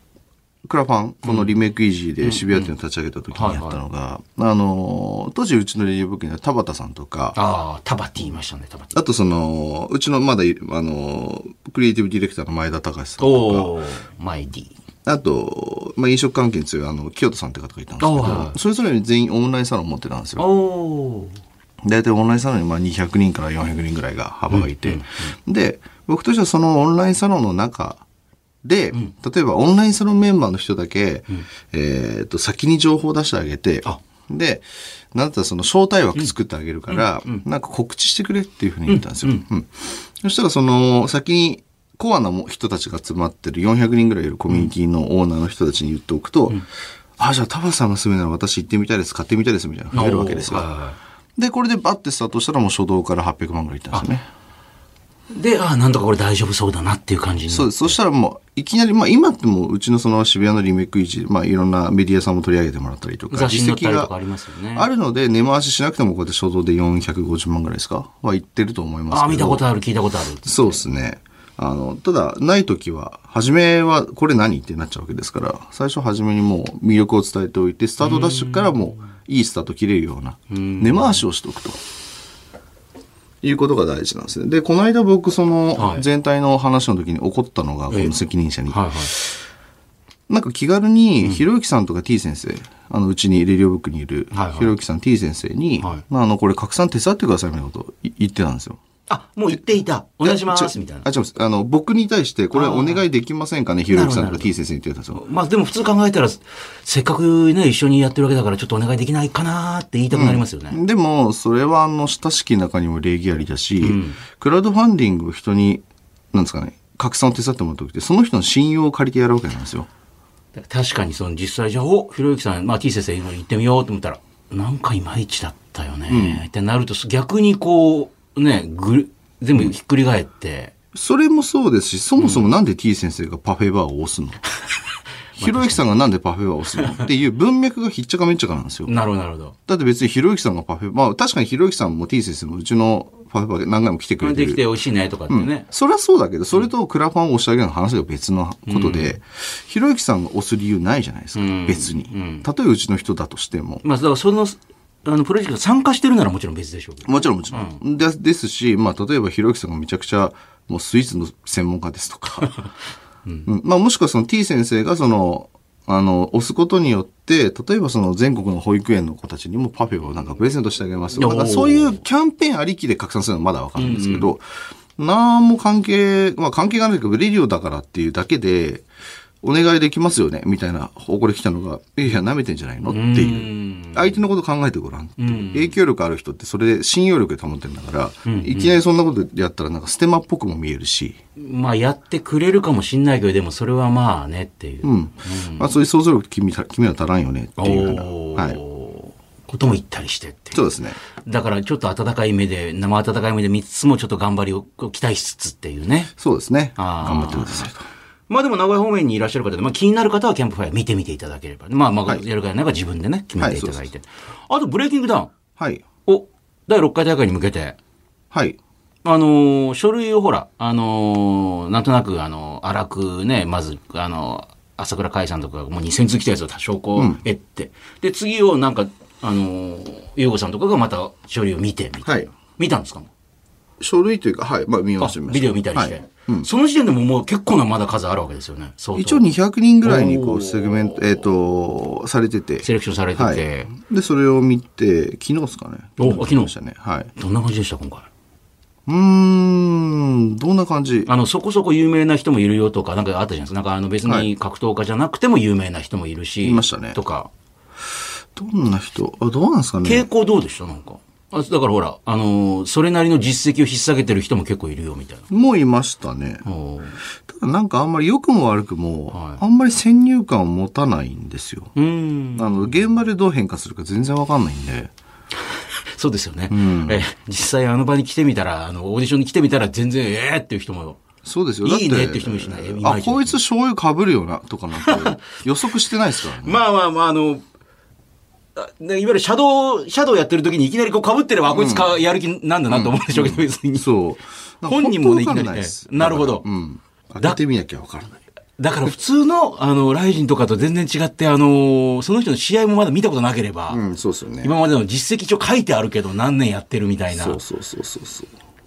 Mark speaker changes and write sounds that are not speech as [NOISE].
Speaker 1: クラファン、このリメイクイージーで渋谷店を立ち上げた時にやったのが、あのー、当時うちのレディオブックには田畑さんとか、
Speaker 2: ああ、タバティいましたね、タバティ。
Speaker 1: あとその、うちのまだい、あのー、クリエイティブディレクターの前田隆さんと
Speaker 2: おおマイディ。
Speaker 1: か、あと、まあ、飲食関係に強いあの、清田さんって方がいたんです
Speaker 2: おうは
Speaker 1: けど、それぞれに全員オンラインサロン持ってたんですよ。
Speaker 2: お
Speaker 1: 大体オンラインサロンにまあ200人から400人ぐらいが幅がいて、で僕としてはそのオンラインサロンの中で、例えばオンラインサロンメンバーの人だけ、えー、と先に情報を出してあげて
Speaker 2: あ
Speaker 1: でなんだったらその招待枠作ってあげるから、なんか告知してくれっていうふうに言ったんですよ、うんそしたらその先にコアなも人たちが集まってる400人ぐらいいるコミュニティのオーナーの人たちに言っておくと、あじゃあタバさんの娘なら私行ってみたいです買ってみたいですみたいなの増えるわけですよ
Speaker 2: あ
Speaker 1: で、これでバッてスタートしたらもう初動から800万ぐらいいったんですよね。
Speaker 2: で、ああ、なんとかこれ大丈夫そうだなっていう感じに。
Speaker 1: そうです。そしたらもう、いきなり、まあ今ってもう、うちのその渋谷のリメイク維持、まあいろんなメディアさんも取り上げてもらったりとか、
Speaker 2: 雑誌に載ったりとかあ
Speaker 1: が
Speaker 2: りますよね。
Speaker 1: あるので、根回ししなくてもこうやって衝動で450万ぐらいですかは言ってると思いますけど。
Speaker 2: ああ、見たことある、聞いたことある。
Speaker 1: そうですね。あの、ただ、ない時は、初めは、これ何ってなっちゃうわけですから、最初初めにもう魅力を伝えておいて、スタートダッシュからもう、いいスタート切れるような、根回しをしておくと。いうことが大事なんですね。で、この間僕、そ
Speaker 2: は
Speaker 1: の
Speaker 2: い、
Speaker 1: 全体の話の時に怒ったのが、この責任者に。
Speaker 2: はいはい。
Speaker 1: なんか気軽に、ひろゆきさんとか T 先生、あの、うちに、レディオブックにいる
Speaker 2: はいはい、
Speaker 1: ひろゆきさん T 先生に、
Speaker 2: はい
Speaker 1: まああの、これ拡散手伝ってくださいみたいなことを言言ってたんですよ。
Speaker 2: あ、もう言っていた。お願いします、みたいな
Speaker 1: あ、。違います。あの、僕に対して、これお願いできませんかね、ひろゆきさん
Speaker 2: な
Speaker 1: と
Speaker 2: るほ
Speaker 1: か
Speaker 2: ど
Speaker 1: T 先生に言ってたんですよ。
Speaker 2: まあでも普通考えたら、せっかくね、一緒にやってるわけだから、ちょっとお願いできないかなーって言いたくなりますよね。
Speaker 1: でも、それは、あの、親しき中にも礼儀ありだし、クラウドファンディングを人に、なんですかね、拡散を手伝ってもらうときって、その人の信用を借りてやるわけなんですよ。
Speaker 2: 確かにその実際じゃあ、お、ひろゆきさん、まあ、てぃ先生行ってみようと思ったら、なんかいまいちだったよね、ってなると、逆にこう、ね、ぐる、全部ひっくり返って、
Speaker 1: それもそうですし、そもそもなんで T 先生がパフェバーを
Speaker 2: [LAUGHS]
Speaker 1: 押すのひろゆきさんがなんでパフェバーを押すのっていう文脈がひっちゃかめっちゃかなんですよ。
Speaker 2: なるほど、なるほど。
Speaker 1: だって別にひろゆきさんがパフェ、まあ確かにひろゆきさんも T 先生もうちのパフェバーで何回も来てくれて
Speaker 2: で
Speaker 1: る。
Speaker 2: きて美味しいねとかってね。
Speaker 1: それはそうだけど、それとクラファンを押し上げるの話は別のことで、ひろゆきさんが押す理由ないじゃないですか、
Speaker 2: うん
Speaker 1: 別に。
Speaker 2: うん
Speaker 1: 例えばうちの人だとしても。
Speaker 2: まあ、だからその、あの、プロジェクト参加してるならもちろん別でしょうけど。
Speaker 1: もちろんもちろん。でですし、まあ、例えばひろゆきさんがめちゃくちゃ、もうスイーツの専門家ですと [LAUGHS] か、うんまあ、もしくはその T 先生がその、あの、押すことによって、例えばその全国の保育園の子たちにもパフェをなんかプレゼントしてあげますとか、
Speaker 2: おー
Speaker 1: なんかそういうキャンペーンありきで拡散するのはまだわかるんですけど、なんも関係、まあ関係がないけど、レディオだからっていうだけで、お願いできますよねみたいな方向で来たのが、いや、舐めてんじゃないのっていう
Speaker 2: う。ん。
Speaker 1: 相手のこと考えてごらんって、影響力ある人ってそれで信用力で保ってるんだから、いきなりそんなことやったらなんかステマっぽくも見えるし、
Speaker 2: まあ、やってくれるかもしんないけど、でもそれはまあねっていう
Speaker 1: う。んまあ、そういう想像力君た君は足らんよねっていうような、
Speaker 2: おー
Speaker 1: はい、
Speaker 2: ことも言ったりしてっていう
Speaker 1: そうですね
Speaker 2: だからちょっと温かい目で、生温かい目で3つもちょっと頑張りを期待しつつっていうね。
Speaker 1: そうですね頑
Speaker 2: あー
Speaker 1: 張ってくださいと
Speaker 2: まあでも名古屋方面にいらっしゃる方で、まあ気になる方はキャンプファイア見てみていただければ。まあまあ、やるからないは自分でね、決めていただ
Speaker 1: はいい
Speaker 2: て。あと、ブレイキングダウン。
Speaker 1: はい
Speaker 2: お、第6回大会に向けて、
Speaker 1: はい
Speaker 2: あのー書類をほら、あのーなんとなく、あのー荒くね、まず、あのー朝倉海さんとかがもう2000通来たやつを多少こう、得って。で、次をなんか、あのー、ゆうごさんとかがまた書類を見てみた、
Speaker 1: はい
Speaker 2: 見たんですかもう
Speaker 1: 書類というかはいまあ見ま
Speaker 2: あ
Speaker 1: した見まし
Speaker 2: ビ
Speaker 1: た
Speaker 2: デオ見たりして、
Speaker 1: はい
Speaker 2: その時点でももう結構なまだ数あるわけですよね。相当
Speaker 1: 一応200人ぐらいにこ
Speaker 2: おー
Speaker 1: うセグメントえっ、とされてて
Speaker 2: セレクションされてて、
Speaker 1: はい、でそれを見て昨日ですかね
Speaker 2: お昨日
Speaker 1: 見ましたねはい
Speaker 2: どんな感じでした今回。
Speaker 1: うーんどんな感じ
Speaker 2: あの、そこそこ有名な人もいるよとか、なんかあったじゃないですか。なんかあの別
Speaker 1: は
Speaker 2: に格闘家じゃなくても有名な人もいるし。
Speaker 1: いましたね
Speaker 2: とか。
Speaker 1: どんな人あどうなんですかね
Speaker 2: 傾向どうでしたなんか。あだからほら、あのーそれなりの実績を引っ提げてる人も結構いるよみたい
Speaker 1: もういましたね。
Speaker 2: な。おー
Speaker 1: ただなんかあんまり良くも悪くも、
Speaker 2: はい
Speaker 1: あんまり先入観を持たないんですよ。
Speaker 2: うーん。
Speaker 1: あの、現場でどう変化するか全然わかんないんで。
Speaker 2: そうですよね。え実際あの場に来てみたら、あの、オーディションに来てみたら全然、ええー、っていう人も。
Speaker 1: そうですよ。
Speaker 2: いいねって人もいるしねいま
Speaker 1: あ、
Speaker 2: いち
Speaker 1: こいつ醤油被るよな、と
Speaker 2: [LAUGHS]
Speaker 1: かなんて予測してないですからね。
Speaker 2: まあまあまあ、あの、あねいわゆるシャドウ、シャドウやってる時にいきなりこう被ってれば、あこいつかやる気なんだなと思うんでしょうけど、別に。
Speaker 1: そう。なん
Speaker 2: [LAUGHS]
Speaker 1: か
Speaker 2: 本人もね
Speaker 1: 本当
Speaker 2: いき
Speaker 1: わかん
Speaker 2: なりね
Speaker 1: いです
Speaker 2: なるほど
Speaker 1: うん。開けてみなきゃわからない。
Speaker 2: だから普通の、あの、ライジンとかと全然違って、あの、その人の試合もまだ見たことなければ、
Speaker 1: うん、そうですよね。
Speaker 2: 今までの実績一応書いてあるけど、何年やってるみたいな
Speaker 1: そ。うそうそうそうそう。